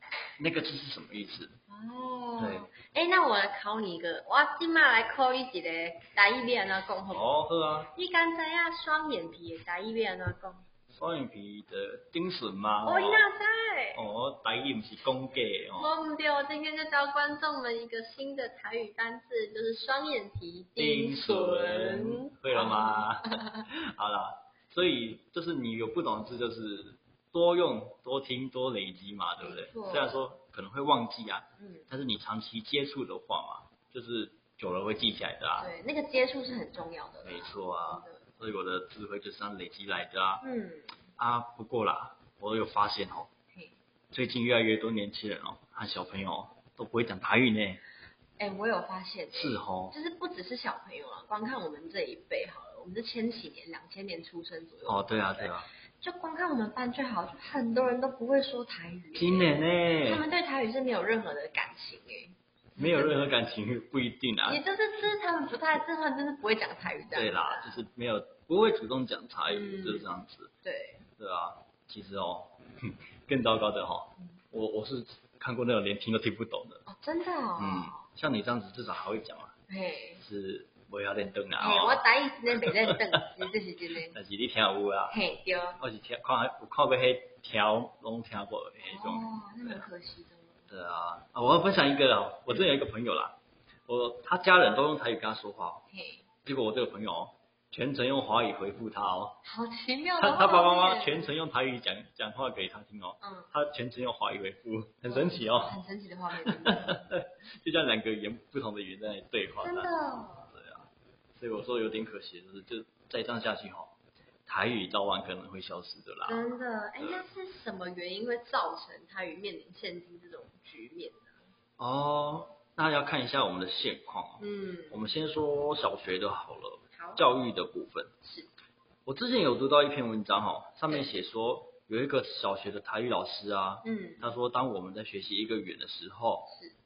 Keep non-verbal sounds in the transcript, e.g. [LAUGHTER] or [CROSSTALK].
那个字是什么意思？哦，哎，那我来考你一个，我今麦来考你一个台语要安怎讲好不好？哦，好啊，你敢知影双眼皮的台语要安怎讲？双眼皮的丁笋吗？哦，你哪知？哦，台语不是公价的哦，我们对，我今天就教观众们一个新的台语单字，就是双眼皮丁笋笋，，会了？ [LAUGHS] 吗？好了，所以就是你有不懂的字，就是多用、多听、多累积嘛，对不没错对？虽然说可能会忘记啊，嗯，但是你长期接触的话嘛，就是久了会记起来的啊。对，那个接触是很重要的啦。没错啊，真的所以我的智慧就是这样累积来的啊。嗯，啊，不过啦，我有发现哦嘿，最近越来越多年轻人哦，和小朋友哦都不会讲台语呢。哎、我有发现，是哦，就是不只是小朋友了，啊光看我们这一辈好了，我们是千禧年、两千年出生左右，哦，对啊，对啊，就光看我们班就好，就很多人都不会说台语，今年他呢，们对台语是没有任何的感情哎、没有任何感情不一定啊。也就是这是他们不太，这他们真的不会讲台语这样对子啊啦，就是没有不会主动讲台嗯语，就是这样子，对，对啊。其实哦， [LAUGHS] 哼更糟糕的哦嗯，我我是看过那种连听都听不懂的，哦，真的哦，嗯，像你这样子至少还会讲嘛，嘿。就是我要练灯啊嘿，哎我哦，台语真的袂认得，真的是真的。但是你听有啊，嘿，对。哦，我是听看有看过迄条拢听过的那种，哦那蛮可惜的。对啊。啊，我要分享一个哦，我这有一个朋友啦，我他家人都用台语跟他说话哦，嘿，结果我这个朋友哦全程用华语回复他哦，好奇妙他的。他爸爸妈妈。全程用台语讲讲话给他听哦，嗯，他全程用华语回 [LAUGHS] 复，很神奇哦，很神奇的画面。真 [LAUGHS] 的。就像两个语言不同的语言在那里对话。真的哦。对啊，所以我说有点可惜，就是就再这样下去哈、哦，台语早晚可能会消失的啦。真的，哎，那是什么原因会造成台语面临现今这种局面呢？哦，那要看一下我们的现况哦。我嗯，们先说小学的好了，好。教育的部分。是。我之前有读到一篇文章哈、哦，上面写说有一个小学的台语老师啊，嗯，他说，当我们在学习一个语言的时候是，